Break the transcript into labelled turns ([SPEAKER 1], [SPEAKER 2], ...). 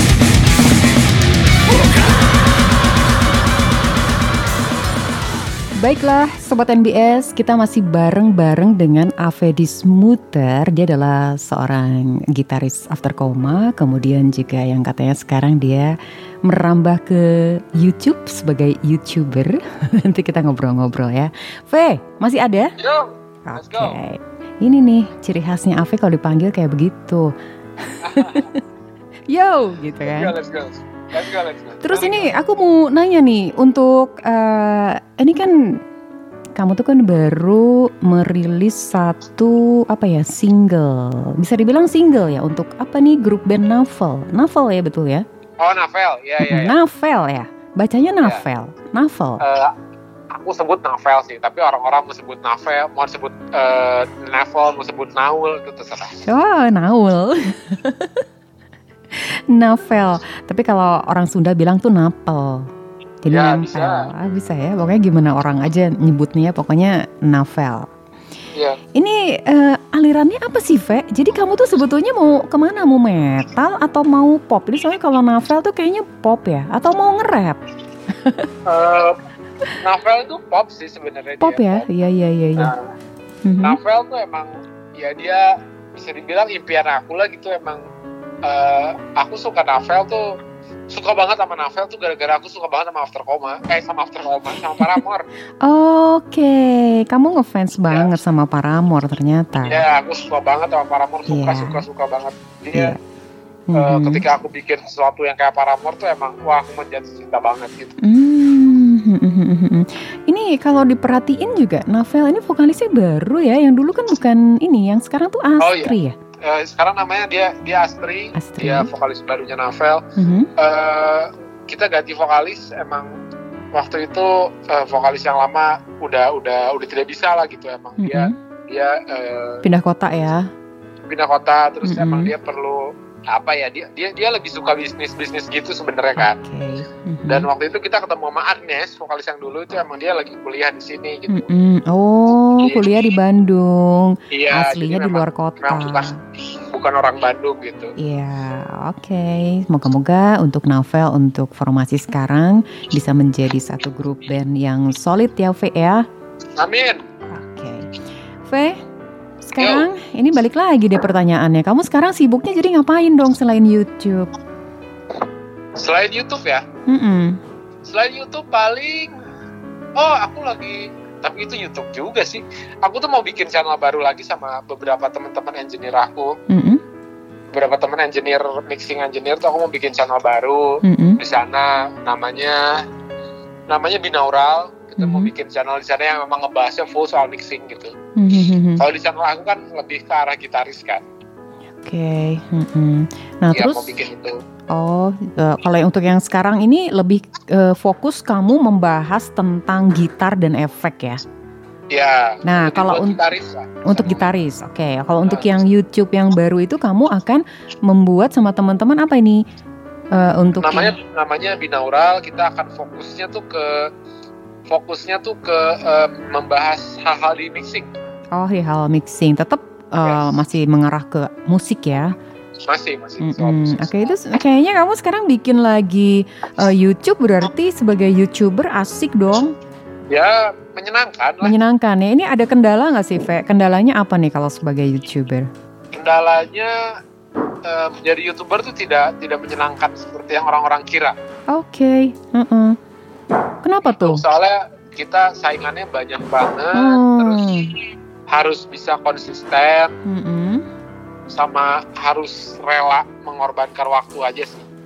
[SPEAKER 1] Baiklah, Sobat NBS, kita masih bareng-bareng dengan Avedis Muter. Dia adalah seorang gitaris after coma, kemudian juga yang katanya sekarang dia merambah ke YouTube sebagai YouTuber. Nanti kita ngobrol-ngobrol ya. V, masih ada?
[SPEAKER 2] Yo,
[SPEAKER 1] Oke. Okay. Ini nih ciri khasnya Ave kalau dipanggil kayak begitu. Yo, gitu kan.
[SPEAKER 2] Let's go, let's go. Let's go, let's go.
[SPEAKER 1] Terus ini aku mau nanya nih untuk uh, ini kan kamu tuh kan baru merilis satu apa ya single. Bisa dibilang single ya untuk apa nih grup band Novel Novel ya betul ya?
[SPEAKER 2] Oh Novel ya ya, ya.
[SPEAKER 1] Novel ya? Bacanya Novel ya. Novel
[SPEAKER 2] uh, aku sebut Novel sih tapi orang-orang mau sebut Novel mau sebut uh, Novel mau sebut Naul itu terserah.
[SPEAKER 1] Oh Naul Novel. Tapi kalau orang Sunda bilang tuh napel. Jadi
[SPEAKER 2] ya. Bisa.
[SPEAKER 1] Ah, bisa ya. Pokoknya gimana orang aja nyebutnya pokoknya novel.
[SPEAKER 2] Iya.
[SPEAKER 1] Ini uh, alirannya apa sih, Ve? Jadi kamu tuh sebetulnya mau ke mana? Mau metal atau mau pop? Jadi soalnya kalau novel tuh kayaknya pop ya? Atau mau nge-rap?
[SPEAKER 2] uh, novel itu pop sih sebenarnya.
[SPEAKER 1] Pop ya? Iya, iya, iya. iya.
[SPEAKER 2] Nah, mm-hmm. Novel tuh emang, ya dia bisa dibilang impian aku lah gitu emang. Uh, aku suka novel tuh suka banget sama novel tuh gara-gara aku suka banget sama After Coma, eh sama After Coma, sama Paramore.
[SPEAKER 1] Oke, okay. kamu ngefans yeah. banget sama Paramore ternyata.
[SPEAKER 2] Iya, yeah, aku suka banget sama Paramore, suka yeah. suka suka banget. Dia yeah. uh, mm-hmm. ketika aku bikin sesuatu yang kayak Paramore tuh emang wah aku menjadi cinta banget gitu.
[SPEAKER 1] Mm-hmm. Ini kalau diperhatiin juga novel ini vokalisnya baru ya, yang dulu kan bukan ini, yang sekarang tuh Astri
[SPEAKER 2] oh, iya.
[SPEAKER 1] ya
[SPEAKER 2] uh, sekarang namanya dia dia Astri,
[SPEAKER 1] Astri.
[SPEAKER 2] dia vokalis barunya Novel. Mm-hmm. Uh, kita ganti vokalis emang waktu itu uh, vokalis yang lama udah udah udah tidak bisa lah gitu emang mm-hmm. dia dia uh,
[SPEAKER 1] pindah kota ya.
[SPEAKER 2] Pindah kota terus mm-hmm. emang dia perlu apa ya dia dia dia lebih suka bisnis bisnis gitu sebenarnya kan
[SPEAKER 1] okay. mm-hmm.
[SPEAKER 2] dan waktu itu kita ketemu sama Agnes vokalis yang dulu itu emang dia lagi kuliah di sini gitu
[SPEAKER 1] mm-hmm. oh jadi, kuliah di Bandung
[SPEAKER 2] iya,
[SPEAKER 1] aslinya di luar kota
[SPEAKER 2] bukan, bukan orang Bandung gitu
[SPEAKER 1] iya oke okay. moga-moga untuk novel untuk formasi sekarang bisa menjadi satu grup band yang solid ya V ya
[SPEAKER 2] amin
[SPEAKER 1] oke okay. V sekarang Yo. ini balik lagi deh pertanyaannya. Kamu sekarang sibuknya jadi ngapain dong selain YouTube?
[SPEAKER 2] Selain YouTube ya?
[SPEAKER 1] Mm -mm.
[SPEAKER 2] Selain YouTube paling, oh aku lagi, tapi itu YouTube juga sih. Aku tuh mau bikin channel baru lagi sama beberapa teman-teman engineer aku.
[SPEAKER 1] Mm -mm.
[SPEAKER 2] Beberapa teman engineer, mixing engineer tuh aku mau bikin channel baru
[SPEAKER 1] mm -mm.
[SPEAKER 2] di sana. Namanya, namanya binaural kita mm-hmm. mau bikin channel di sana yang memang ngebahasnya full soal mixing gitu.
[SPEAKER 1] Mm-hmm.
[SPEAKER 2] Kalau di channel aku kan lebih ke arah gitaris kan.
[SPEAKER 1] Oke. Okay. Mm-hmm. Nah
[SPEAKER 2] ya,
[SPEAKER 1] terus.
[SPEAKER 2] mau bikin itu.
[SPEAKER 1] Oh, uh, kalau yang untuk yang sekarang ini lebih uh, fokus kamu membahas tentang gitar dan efek ya?
[SPEAKER 2] Ya.
[SPEAKER 1] Nah, kalau un
[SPEAKER 2] gitaris lah,
[SPEAKER 1] untuk gitaris, oke. Okay. Kalau nah. untuk yang YouTube yang baru itu kamu akan membuat sama teman-teman apa ini? Uh, untuk
[SPEAKER 2] namanya yang... namanya binaural, kita akan fokusnya tuh ke fokusnya tuh ke uh, membahas hal-hal di mixing.
[SPEAKER 1] Oh, hal mixing. Tetap uh, yes. masih mengarah ke musik ya?
[SPEAKER 2] Masih, masih.
[SPEAKER 1] Mm -hmm. Oke, okay, itu kayaknya kamu sekarang bikin lagi uh, YouTube berarti sebagai YouTuber asik dong.
[SPEAKER 2] Ya, menyenangkan lah.
[SPEAKER 1] Menyenangkan ya. Ini ada kendala nggak sih, Ve? Kendalanya apa nih kalau sebagai YouTuber?
[SPEAKER 2] Kendalanya uh, menjadi YouTuber tuh tidak tidak menyenangkan seperti yang orang-orang kira.
[SPEAKER 1] Oke. Okay. Uh -uh. Kenapa tuh?
[SPEAKER 2] Soalnya kita saingannya banyak banget,
[SPEAKER 1] hmm.
[SPEAKER 2] terus harus bisa konsisten,
[SPEAKER 1] hmm.
[SPEAKER 2] sama harus rela mengorbankan waktu aja sih.